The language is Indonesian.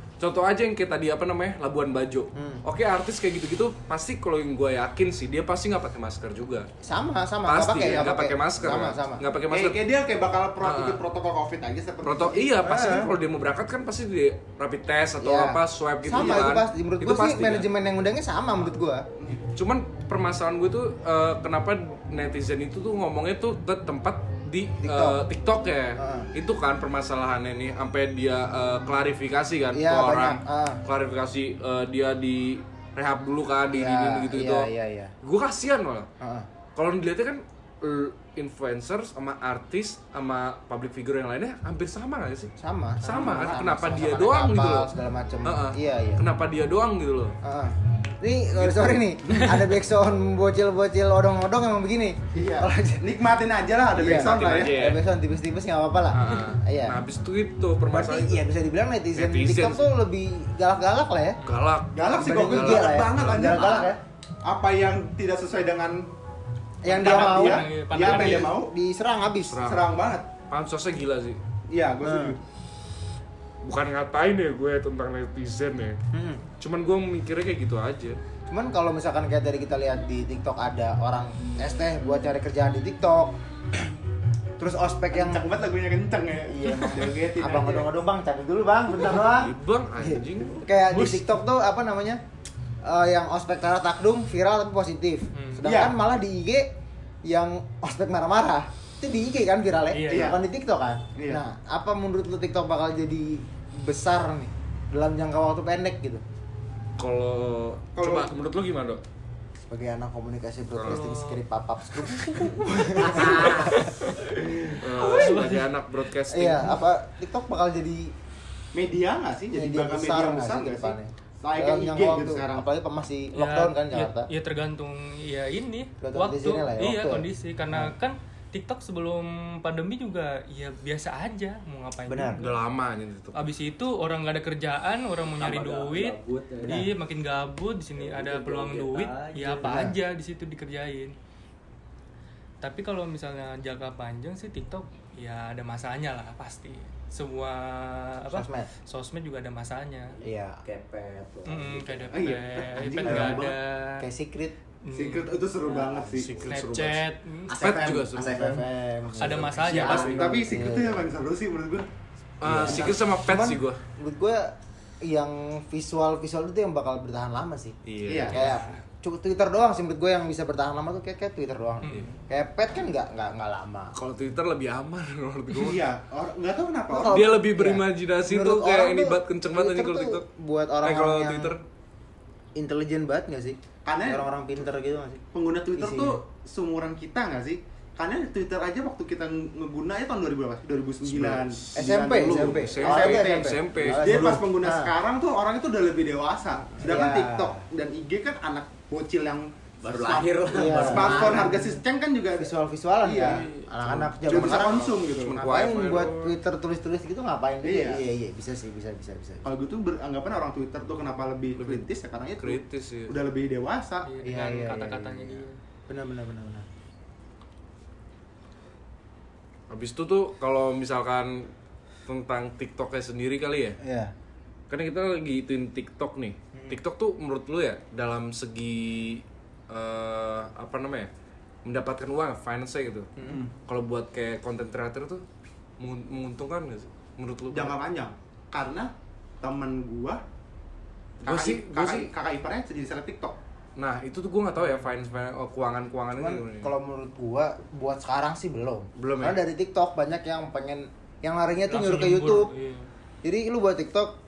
contoh aja yang kayak tadi apa namanya Labuan Bajo Hmm. oke artis kayak gitu-gitu pasti kalau yang gue yakin sih dia pasti nggak pakai masker juga Sama, sama. Pasti nggak pakai masker Sama, sama. nggak pakai kayak, masker kayak dia kayak bakal pro, ikut protokol covid aja seperti Proto iya pasti Ah. kalau dia mau berangkat kan pasti di rapid test atau Iya. apa swab gitu sama kan itu pasti menurut Itu gue sih kan? manajemen yang undangnya sama menurut gue cuman permasalahan gue tuh eh, kenapa netizen itu tuh ngomongnya tuh ke tempat di TikTok. TikTok, ya Heeh. itu kan permasalahannya nih sampai dia eh, klarifikasi kan Iya, ke banyak. orang Ah. klarifikasi eh, dia di rehab dulu kan di Iya, ini gitu gitu iya, iya, iya. gue kasihan malah Heeh. kalau dilihatnya kan influencer sama artis sama public figure yang lainnya hampir sama gak sih sama Sama kan? Kenapa dia sama-sama doang gitu loh? segala macam Heeh. iya iya kenapa dia doang gitu loh Heeh. Nih, sorry, sorry nih, ada backsound bocil-bocil odong-odong emang begini. iya Kalau nikmatin aja lah ada Iya. backsound lah ya ada backsound tipis-tipis nggak apa-apa lah. Iya. nah habis itu itu Berarti permasalahan iya bisa dibilang netizen, Netizen TikTok sih. tuh lebih galak-galak lah ya. galak galak sih kok IG lah galak ya. banget anjir Galak-galak ya. apa yang tidak sesuai dengan Yang dia mau, dia, ya apa yang dia. dia mau diserang habis. Serang. serang banget pansosnya gila sih iya gue Nah. setuju bukan ngatain ya gue tentang netizen ya Hmm. cuman gue mikirnya kayak gitu aja Cuman kalau misalkan kayak tadi kita lihat di TikTok ada orang ST buat cari kerjaan di TikTok. Terus ospek yang kenceng banget lagunya kenceng ya Iya, Abang aja. odong-odong bang, cari dulu bang, bentar doang. Ibang anjing Kayak di. TikTok tuh apa namanya? Eh, yang ospek Tara Takdum viral tapi positif. Hmm. Sedangkan Iya. malah di IG yang ospek marah-marah itu di IG kan viralnya, Iya, bukan di TikTok kan. Iya. Nah, apa menurut lu TikTok bakal jadi besar nih dalam jangka waktu pendek gitu? kalau coba menurut lo gimana dok Sebagai anak komunikasi broadcasting Kalau- script papap script. Eh, sebagai anak broadcasting iya, apa TikTok bakal jadi media nggak sih jadi media bakal besar media besar nggak sih Dalam IG gitu sekarang apalagi pas masih Ya, lockdown kan ya- Jakarta. Ya, tergantung ya ini Tergantung waktu. lah ya, iya, waktu ya. kondisi karena kan TikTok sebelum pandemi juga ya biasa aja mau ngapain. Benar. udah lama nih tuh Abis itu orang nggak ada kerjaan, orang mau nyari Tambah duit, gabut ya. iya makin gabut di sini Ya ada peluang duit, aja. ya apa Benar. aja di situ dikerjain. Tapi kalau misalnya jangka panjang sih TikTok ya ada masanya lah pasti. Semua apa? Sosmed. Sosmed juga ada masanya. Iya. kepet loh. Hmm, kayak Oh iya, anjing, Depet nggak ada. Kayak secret Hmm, Secret itu seru banget sih Secret seru Snapchat, banget. hmm, Pet juga seru ASFM. FM. ada masanya Ya, pasti. tapi secret itu yang paling seru sih menurut gue Ah, Secret sama pet sih gue Menurut gue yang visual visual itu yang bakal bertahan lama sih. Iya. iya Kayak cukup Twitter doang sih menurut gue yang bisa bertahan lama tuh kayak, kayak Twitter doang. Hmm. Kayak pet kan nggak nggak nggak lama. kalau Twitter lebih aman menurut gue iya or- nggak tahu kenapa orang dia lebih Iya. berimajinasi tuh kayak orang ini banget kenceng banget anjing kalau Twitter buat eh kalau orang-orang yang Twitter intelijen banget nggak sih? Karena- orang-orang pinter gitu nggak sih? pengguna Twitter Isinya. tuh seumuran kita nggak sih karena Twitter aja waktu kita ngegunanya tahun 2000 berapa? 2009 SMP, 90. SMP. SMP, SMP. Dia pas pengguna Nah, sekarang tuh orang itu udah lebih dewasa. Sedangkan Iya. TikTok dan IG kan anak bocil yang Baru lahir lah. Iya. Smartphone harga sistem kan juga visual-visualan Iya. kan. Anak-anak zaman bisa sekarang konsum gitu. Ngapain buat. Twitter tulis-tulis gitu ngapain juga? Iya. Iya, iya, bisa sih, bisa bisa bisa. Kalau gitu beranggapan orang Twitter tuh kenapa lebih, Lebih kritis ya karena itu kritis sih. udah lebih dewasa. Iya, Iya, dengan iya, kata-katanya iya, iya. dia Benar benar benar benar. Habis itu tuh kalau misalkan tentang TikToknya sendiri kali ya. Iya. Karena kita lagi ituin TikTok nih. TikTok tuh menurut lu ya dalam segi eh, apa namanya? mendapatkan uang, finance gitu. Kalau buat kayak content creator tuh mengun- menguntungkan gak sih? Menurut lu? Jangka panjang. Karena temen gua Gua kakak, sih- gua kakak, sih- kakak iparnya jadi seleb TikTok. Nah, itu tuh gue nggak tahu ya finance, finance oh, keuangan-keuangan Cuman itu. kalau menurut gua buat sekarang sih belum. Belum ya? Karena dari TikTok banyak yang pengen yang larinya tuh Langsung nyuruh ke YouTube. iya. Jadi lu buat TikTok